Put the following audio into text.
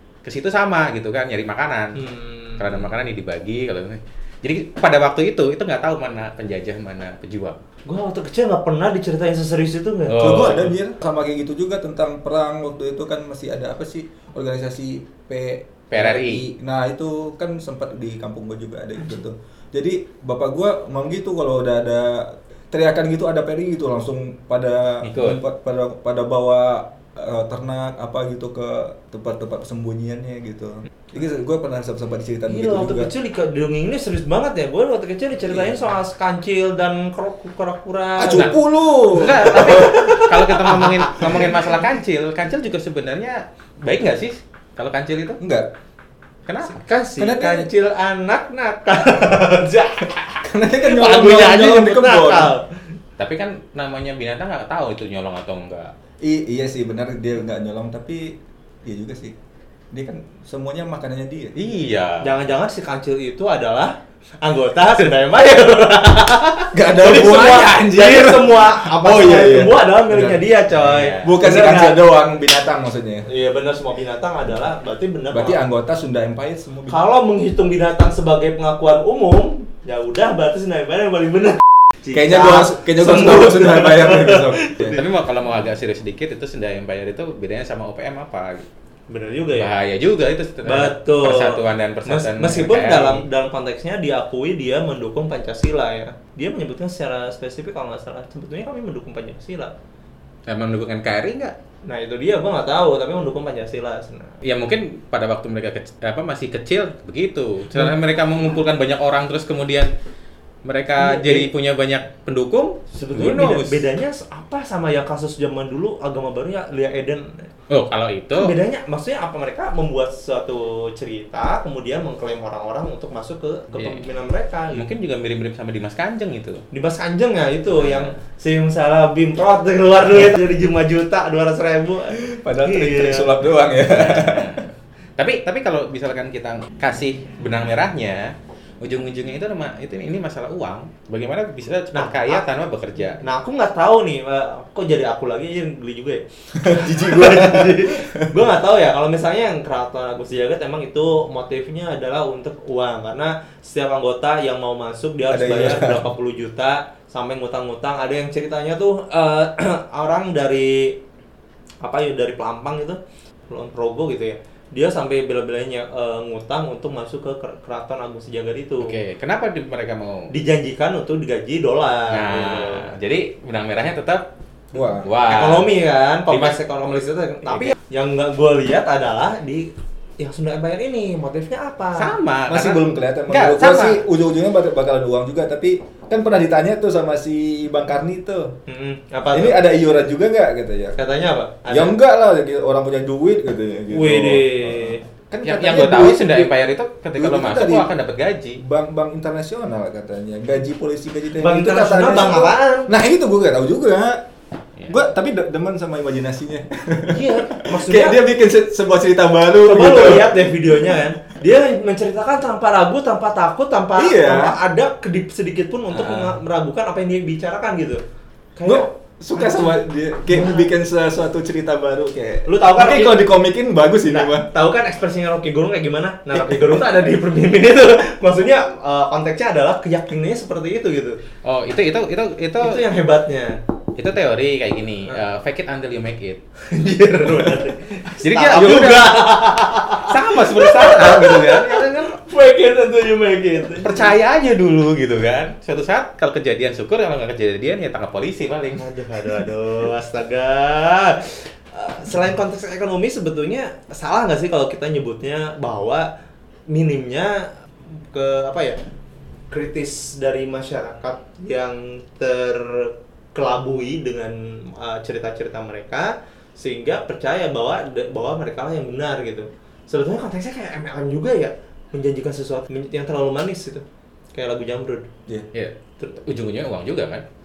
ke situ sama gitu kan, nyari makanan. Hmm. Kalau ada makanan ya dibagi kalau jadi pada waktu itu itu nggak tahu mana penjajah mana pejuang. Gua waktu kecil nggak pernah diceritain seserius itu nggak? Oh. Kalau gue ada mir sama kayak gitu juga tentang perang waktu itu kan masih ada apa sih organisasi P PRRI. Nah itu kan sempat di kampung gue juga ada gitu tuh. Jadi bapak gue emang gitu kalau udah ada teriakan gitu ada PRRI gitu langsung pada Ikut. pa- pada pada bawa eh, ternak apa gitu ke tempat-tempat sembunyiannya gitu. Jadi gue pernah sempat diceritain Iya gitu waktu juga. Iya. kecil di- dongeng ini serius banget ya. Gue waktu kecil diceritain soal kancil dan kerok kura-kura. Ah, cupu lu. Enggak, tapi kalau kita ngomongin ngomongin masalah kancil, kancil juga sebenarnya baik nggak sih? Kalau kancil itu Enggak. kenapa? Kasih Karena dia- kancil anak nakal. Karena dia kan Lagunya aja nyolong-nyolong di nyebut kebun. nakal. Tapi kan namanya binatang nggak tahu itu nyolong atau enggak. I- iya sih benar dia nggak nyolong tapi iya juga sih. Dia kan semuanya makanannya dia. Iya. Jangan-jangan si kancil itu adalah anggota Sunda Empire. Gak ada Jadi semua, hubungannya jadi semua apa Oh, semua iya, iya. semua adalah miliknya Benar. dia, coy. Iya. Bukan si Benar kancil nggak? doang binatang maksudnya. Iya benar semua binatang adalah berarti benar. Berarti kalau- anggota Sunda Empire semua binatang. kalau menghitung binatang sebagai pengakuan umum, ya udah berarti Sunda Empire yang paling benar. Kayaknya gua kayaknya gua harus ngomong Sunda Empire nih besok. Iya. Iya. Tapi mau kalau mau agak serius sedikit itu Sunda Empire itu bedanya sama OPM apa? Benar juga ya. Bahaya juga itu sebenarnya. Betul. persatuan dan persatuan. Mes- meskipun NKRI. dalam dalam konteksnya diakui dia mendukung Pancasila ya. Dia menyebutkan secara spesifik kalau nggak salah. Sebetulnya kami mendukung Pancasila. emang mendukung NKRI nggak? Nah itu dia, gua nggak tahu. Tapi mendukung Pancasila. Nah, Ya mungkin pada waktu mereka kec- apa masih kecil begitu. Setelah mereka mengumpulkan banyak orang terus kemudian mereka jadi punya banyak pendukung. Sebetulnya beda- who knows? bedanya s- apa sama yang kasus zaman dulu agama baru ya Lia Eden? Oh, kalau itu Kan bedanya maksudnya apa mereka membuat suatu cerita kemudian mengklaim orang-orang untuk masuk ke kepemimpinan mereka gitu. mungkin juga mirip-mirip sama Dimas Kanjeng gitu. itu. di Mas Kanjeng ya itu yang siung salah bimprot keluar duit jadi lima juta dua ratus ribu Padahal Iya. trik-trik sulap doang ya. Tapi tapi kalau misalkan kita kasih benang merahnya, ujung-ujungnya itu nama itu ini masalah uang. Bagaimana bisa cepat Nah, kaya ah. tanpa bekerja? Nah aku nggak tahu nih, eh, kok jadi aku lagi aja yang beli juga ya? Jijik gua. gue nggak tahu ya. Kalau misalnya yang keraton Agung Sejagat emang itu motifnya adalah untuk uang karena setiap anggota yang mau masuk dia harus Ada yang- bayar berapa puluh juta sampai ngutang-ngutang. Ada yang ceritanya tuh eh, orang dari apa ya dari Pelampang gitu, Kulon Progo gitu ya. dia sampai bela-belanya eh, ngutang untuk masuk ke ker- keraton Agung Sejagat itu. Oke, kenapa di- mereka mau? Dijanjikan untuk digaji dolar. gitu. Nah, jadi benang merahnya tetap Wah. wah. ekonomi kan, kompleks Lima- ekonomi itu. Tapi yang nggak gue lihat adalah di yang Sunda Empire ini motifnya apa? Sama. Masih karena- belum kelihatan. Nggak, Menurut gua sama. sih ujung-ujungnya bak- bakalan uang juga, tapi kan pernah ditanya tuh sama si Bang Karni tuh. Mm-mm, apa Ini tuh? ada iuran juga nggak gitu ya? Katanya apa? Ada. Ya enggak lah, jadi orang punya duit katanya gitu. Wih deh. Kan Kan yang, katanya yang gue tahu duit- Sunda duit- Empire itu ketika duit lo itu masuk dari- lo akan dapat gaji. bank-bank internasional katanya gaji polisi gaji TNI Bank itu internasional, katanya bank itu- apaan? nah itu gue gak tahu juga Iya. gue tapi de- demen sama imajinasinya Iya, maksudnya kayak dia bikin se- sebuah cerita baru coba gitu lo lihat deh videonya kan. Dia menceritakan tanpa ragu, tanpa takut, tanpa, Iya. tanpa ada kedip sedikit pun untuk Ah. menga- meragukan apa yang dia bicarakan gitu. gue Kayak suka sama dia kayak bikin sesuatu cerita baru kayak Lu tahu kan mungkin Rocky- kalau dikomikin bagus ini Nah, mah tahu kan ekspresinya Rocky Gerung kayak gimana? Nah, Rocky Gerung tuh ada di pemimpin itu. Maksudnya eh, konteksnya adalah keyakinannya seperti itu gitu. Oh, itu itu itu itu Itu yang hebatnya. itu teori kayak gini, Nah. eh, fake it until you make it. Anjir. Jadi Startup kayak ya udah. juga. sama seperti startup gitu kan. Ya kan, Make it until you make it. percaya aja dulu gitu kan. Suatu saat kalau kejadian syukur kalau nggak kejadian ya tangkap polisi paling. Aduh, aduh, aduh, astaga. Eh, Selain konteks ekonomi sebetulnya salah nggak sih kalau kita nyebutnya bahwa minimnya ke apa ya kritis dari masyarakat yang terkelabui dengan eh, cerita-cerita mereka sehingga percaya bahwa bahwa mereka lah yang benar gitu. Sebetulnya konteksnya kayak MLM juga ya menjanjikan sesuatu yang terlalu manis gitu kayak lagu Jamrud. Iya. Ya, ter- ujung-ujungnya uang juga kan.